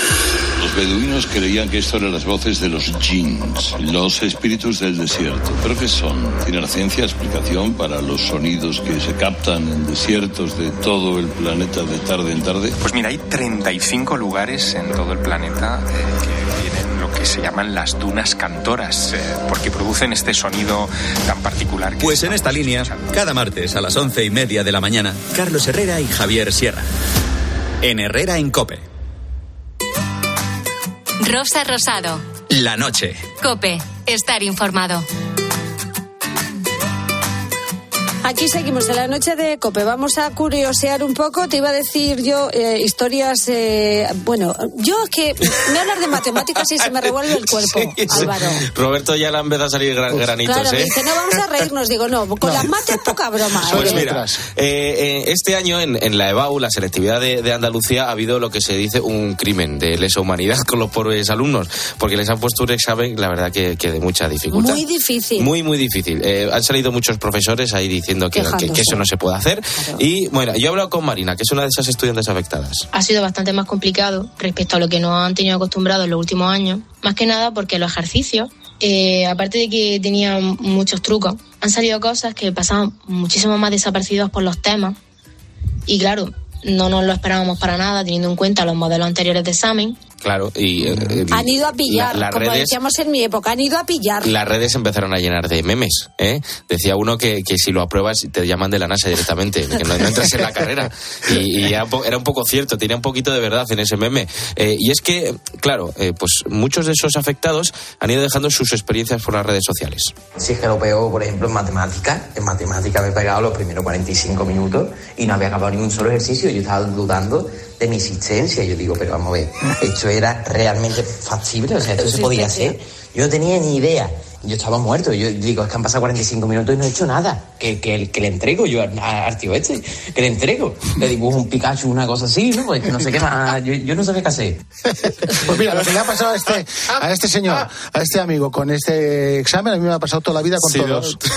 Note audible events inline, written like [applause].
que esto eran las voces de los jinns, los espíritus del desierto. ¿Pero qué son? ¿Tiene la ciencia explicación para los sonidos que se captan en desiertos de todo el planeta de tarde en tarde? Pues mira, hay 35 lugares en todo el planeta eh, que tienen lo que se llaman las dunas cantoras, eh, porque producen este sonido tan particular. Que Pues en esta línea, cada martes a las once y media de la mañana, Carlos Herrera y Javier Sierra. En Herrera en Cope. Rosa Rosado. La noche. Cope. Estar informado. Aquí seguimos en la noche de Cope. Vamos a curiosear un poco. Te iba a decir yo eh, historias. eh, bueno, yo es que me hablas de matemáticas y se me revuelve el cuerpo, [laughs] Álvaro. Roberto ya le empezado a salir gran- granitos, Claro, me ¿eh? dice, no, vamos a reírnos. Digo, no, con las mates poca broma. Pues mira, eh, eh, este año en, en la EBAU, la selectividad de, de Andalucía, ha habido lo que se dice un crimen de lesa humanidad con los pobres alumnos, porque les han puesto un examen, la verdad que, que de mucha dificultad. Muy difícil. Muy, muy difícil. Eh, han salido muchos profesores ahí diciendo que, que- Quejándose. que eso no se puede hacer. Y bueno, yo he hablado con Marina, que es una de esas estudiantes afectadas. ha sido bastante más complicado respecto a lo que nos han tenido acostumbrados en los últimos años. Más que nada porque los ejercicios, eh, aparte de que tenían muchos trucos, han salido cosas que pasaban muchísimo más desapercibidas por los temas. Y claro, no nos lo esperábamos para nada, teniendo en cuenta los modelos anteriores de examen. Claro, y eh, Han ido a pillar, la- como redes- decíamos en mi época, han ido a pillar. las redes empezaron a llenar de memes. ¿eh? Decía uno que, que si lo apruebas te llaman de la NASA directamente, que no, no entras en la carrera. Y, y era, un po- era un poco cierto, tenía un poquito de verdad en ese meme. Eh, y es que, claro, eh, pues muchos de esos afectados han ido dejando sus experiencias por las redes sociales. Si es que lo pego, por ejemplo, en matemáticas. En matemáticas me he pegado los primeros 45 minutos y no había acabado ni un solo ejercicio. Yo estaba dudando de mi existencia. Yo digo, pero vamos a ver, esto era realmente factible, o sea, esto se podía hacer. Yo no tenía ni idea. Yo estaba muerto. Yo digo, es que han pasado 45 minutos y no he hecho nada. Que, que, que le entrego yo al, al tío este. Que le entrego. Le dibujo un Pikachu, una cosa así, ¿no? Pues que no sé qué más. Yo, yo no sabía qué hacer. [laughs] Pues mira, lo que le ha pasado a este, a este señor, a este amigo con este examen, a mí me ha pasado toda la vida con Sí, todos. [laughs]